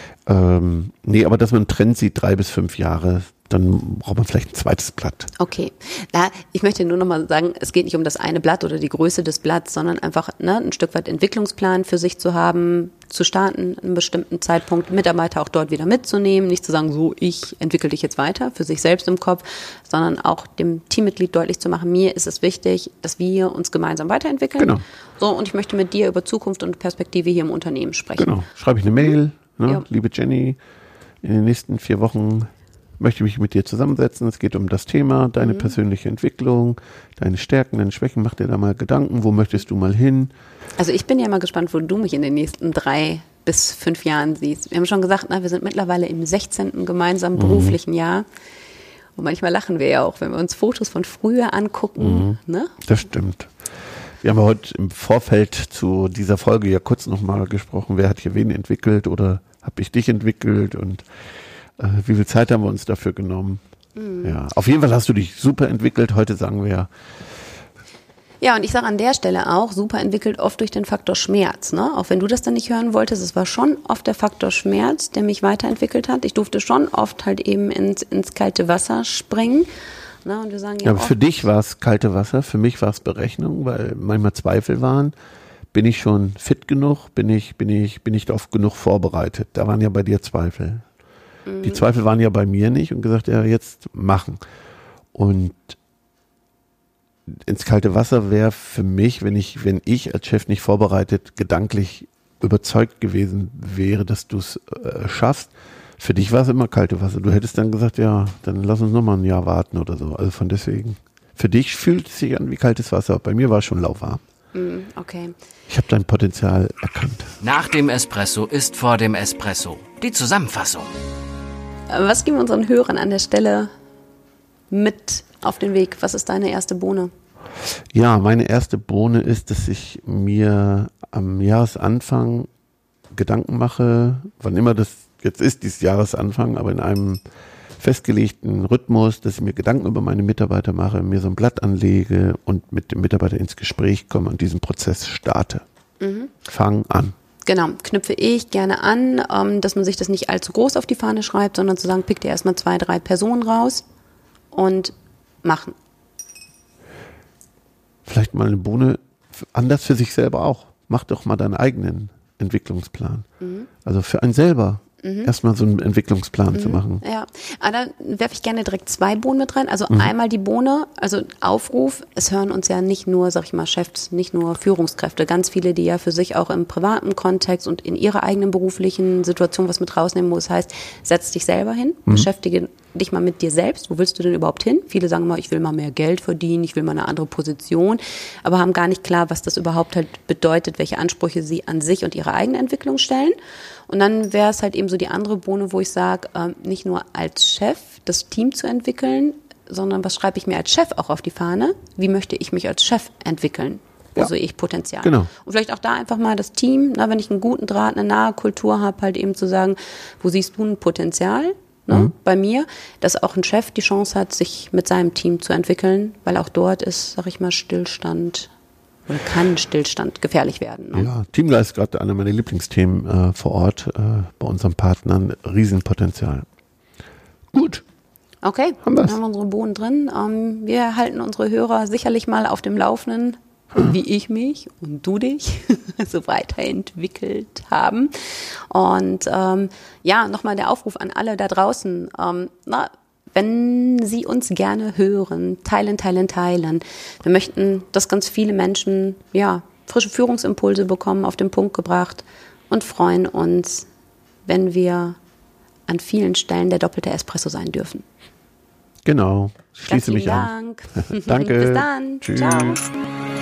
Ähm, nee, aber dass man einen Trend sieht, drei bis fünf Jahre, dann braucht man vielleicht ein zweites Blatt. Okay. Na, ich möchte nur noch mal sagen, es geht nicht um das eine Blatt oder die Größe des Blatts, sondern einfach ne, ein Stück weit Entwicklungsplan für sich zu haben, zu starten, an einem bestimmten Zeitpunkt Mitarbeiter auch dort wieder mitzunehmen, nicht zu sagen, so, ich entwickle dich jetzt weiter für sich selbst im Kopf, sondern auch dem Teammitglied deutlich zu machen, mir ist es wichtig, dass wir uns gemeinsam weiterentwickeln. Genau. So, und ich möchte mit dir über Zukunft und Perspektive hier im Unternehmen sprechen. Genau. Schreibe ich eine Mail, ne? Ja. liebe Jenny, in den nächsten vier Wochen möchte ich mich mit dir zusammensetzen. Es geht um das Thema, Mhm. deine persönliche Entwicklung, deine Stärken, deine Schwächen. Mach dir da mal Gedanken, wo möchtest du mal hin? Also ich bin ja mal gespannt, wo du mich in den nächsten drei bis fünf Jahren siehst. Wir haben schon gesagt, na, wir sind mittlerweile im 16. gemeinsamen beruflichen Jahr. Und manchmal lachen wir ja auch, wenn wir uns Fotos von früher angucken. Ne? Das stimmt. Wir haben heute im Vorfeld zu dieser Folge ja kurz nochmal gesprochen, wer hat hier wen entwickelt oder habe ich dich entwickelt und äh, wie viel Zeit haben wir uns dafür genommen? Mhm. Ja, auf jeden Fall hast du dich super entwickelt. Heute sagen wir ja, Ja, und ich sage an der Stelle auch, super entwickelt oft durch den Faktor Schmerz. Ne? Auch wenn du das dann nicht hören wolltest, es war schon oft der Faktor Schmerz, der mich weiterentwickelt hat. Ich durfte schon oft halt eben ins, ins kalte Wasser springen. Ne? Und wir sagen ja, Ja, aber für oft, dich war es kalte Wasser, für mich war es Berechnung, weil manchmal Zweifel waren. Bin ich schon fit genug? Bin ich, bin ich, bin ich darauf genug vorbereitet? Da waren ja bei dir Zweifel. Die Zweifel waren ja bei mir nicht und gesagt, ja, jetzt machen. Und ins kalte Wasser wäre für mich, wenn ich, wenn ich als Chef nicht vorbereitet, gedanklich überzeugt gewesen wäre, dass du es äh, schaffst. Für dich war es immer kalte Wasser. Du hättest dann gesagt, ja, dann lass uns nochmal ein Jahr warten oder so. Also von deswegen. Für dich fühlt es sich an wie kaltes Wasser. Bei mir war es schon lauwarm. mm, okay. Ich habe dein Potenzial erkannt. Nach dem Espresso ist vor dem Espresso. Die Zusammenfassung. Was geben wir unseren Hörern an der Stelle mit auf den Weg? Was ist deine erste Bohne? Ja, meine erste Bohne ist, dass ich mir am Jahresanfang Gedanken mache, wann immer das jetzt ist, dieses Jahresanfang, aber in einem festgelegten Rhythmus, dass ich mir Gedanken über meine Mitarbeiter mache, mir so ein Blatt anlege und mit dem Mitarbeiter ins Gespräch komme und diesen Prozess starte. Fang an. Genau, knüpfe ich gerne an, ähm, dass man sich das nicht allzu groß auf die Fahne schreibt, sondern zu sagen, pick dir erstmal zwei, drei Personen raus und machen. Vielleicht mal eine Bohne anders für sich selber auch. Mach doch mal deinen eigenen Entwicklungsplan. Also für einen selber. Erstmal so einen Entwicklungsplan zu machen. Ja, aber da werfe ich gerne direkt zwei Bohnen mit rein. Also einmal die Bohne, also Aufruf. Es hören uns ja nicht nur, sag ich mal, Chefs, nicht nur Führungskräfte, ganz viele, die ja für sich auch im privaten Kontext und in ihrer eigenen beruflichen Situation was mit rausnehmen, wo es heißt, setz dich selber hin, beschäftige dich mal mit dir selbst. Wo willst du denn überhaupt hin? Viele sagen mal, ich will mal mehr Geld verdienen, ich will mal eine andere Position, aber haben gar nicht klar, was das überhaupt halt bedeutet, welche Ansprüche sie an sich und ihre eigene Entwicklung stellen. Und dann wäre es halt eben so die andere Bohne, wo ich sage, ähm, nicht nur als Chef das Team zu entwickeln, sondern was schreibe ich mir als Chef auch auf die Fahne? Wie möchte ich mich als Chef entwickeln? Wo Ja. sehe ich Potenzial? Genau. Und vielleicht auch da einfach mal das Team, na, wenn ich einen guten Draht, eine nahe Kultur habe, halt eben zu sagen, wo siehst du ein Potenzial? Ne, Bei mir, dass auch ein Chef die Chance hat, sich mit seinem Team zu entwickeln, weil auch dort ist, sag ich mal, Stillstand oder kann Stillstand gefährlich werden. Ne? Ja, Teamgeist ist gerade einer meiner Lieblingsthemen äh, vor Ort äh, bei unseren Partnern. Riesenpotenzial. Gut. Okay, Haben dann wir's. haben wir unsere Bohnen drin. Ähm, wir halten unsere Hörer sicherlich mal auf dem Laufenden, wie ich mich und du dich so weiterentwickelt haben. Und ähm, ja, nochmal der Aufruf an alle da draußen. Ähm, na, wenn Sie uns gerne hören, teilen, teilen, teilen. Wir möchten, dass ganz viele Menschen ja frische Führungsimpulse bekommen, auf den Punkt gebracht und freuen uns, wenn wir an vielen Stellen der doppelte Espresso sein dürfen. Genau. Ich schließe mich vielen an. Dank. Danke. Bis dann. Tschüss. Ciao.